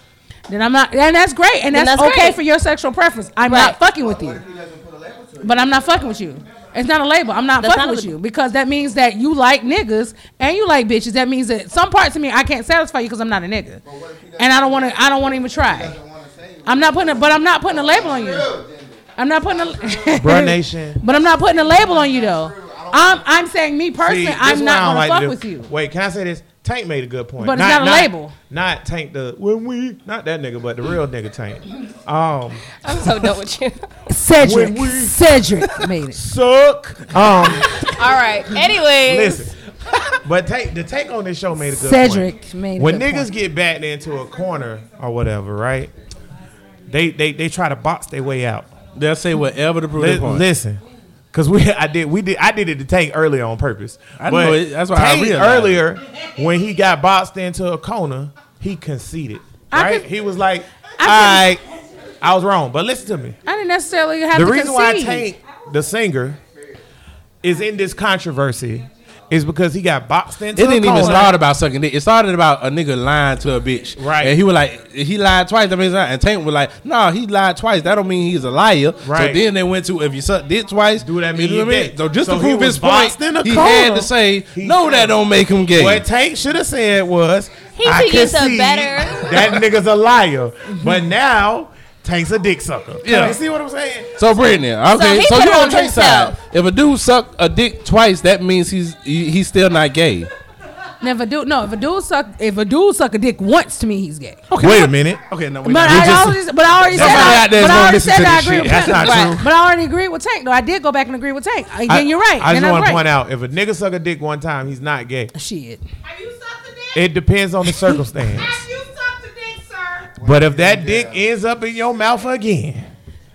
Then I'm not, and that's great, and Then that's, that's okay great. for your sexual preference. I'm Right. not fucking with you, Who doesn't put a label to it? but I'm not fucking with you. It's not a label. I'm not That's fucking not a with you label. because that means that you like niggas and you like bitches. That means that some parts of me I can't satisfy you because I'm not a nigga, what if he doesn't- and I don't want to. I don't want to even try. Doesn't want to say I'm not putting, a, but I'm not putting a label on you. I'm not putting a, Bruh Nation. But I'm not putting a label on you though. I'm I'm saying me personally, See, this I'm is why not I gonna don't like fuck to with do- you. Wait, can I say this? Tank made a good point. But it's not a label. Not Tank the when we not that nigga, but the real nigga Tank. Um, I'm so done with you. Cedric, When we- Cedric made it. suck. Um, All right. Anyway. listen. But take the take on this show made a good point. Cedric made it. when niggas get backed into a corner or whatever, right? They they they try to box their way out. They'll say whatever to prove Li- a point. listen, because we I did we did I did it to Tank earlier on purpose. I know it- that's why I Tank realized it. earlier when he got boxed into a corner, he conceded. I Right? could- he was like, I I, I was wrong, but listen to me. I didn't necessarily have The to reason why concede. Tank, the singer, is in this controversy is because he got boxed into It a didn't corner. even start about sucking dick. It started about a nigga lying to a bitch. Right. And he was like, he lied twice. That means not. And Tank was like, no, he lied twice. That don't mean he's a liar. Right. So then they went to, if you suck dick twice, Do that mean you know he what I mean? gay? So just So to he prove was his point, boxed in a he corner. had to say, He no, that said- don't make him gay. What Tank should have said was, He I should use a concede better- That nigga's a liar. but now, Tank's a dick sucker. Yeah. You see what I'm saying? So Brittany, okay, he so, put you it on on Tank's side. himself. If a dude suck a dick twice, that means he's he, he's still not gay. Now, if a dude, no, if a dude suck, if a dude suck a dick once to me, he's gay. Wait a minute. Okay, no, we But I, just- already, but I already said Somebody I, out there is but I gonna already listen said to I this agree shit. with That's not Tank. Right. true. But I already agreed with Tank. though. I did go back and agree with Tank. Again, you're right. I and just I'm want right. to point out if a nigga suck a dick one time, he's not gay. Shit. Have you sucked a dick? It depends on the circumstance. Have you sucked a dick, sir? But if that dick ends up in your mouth again,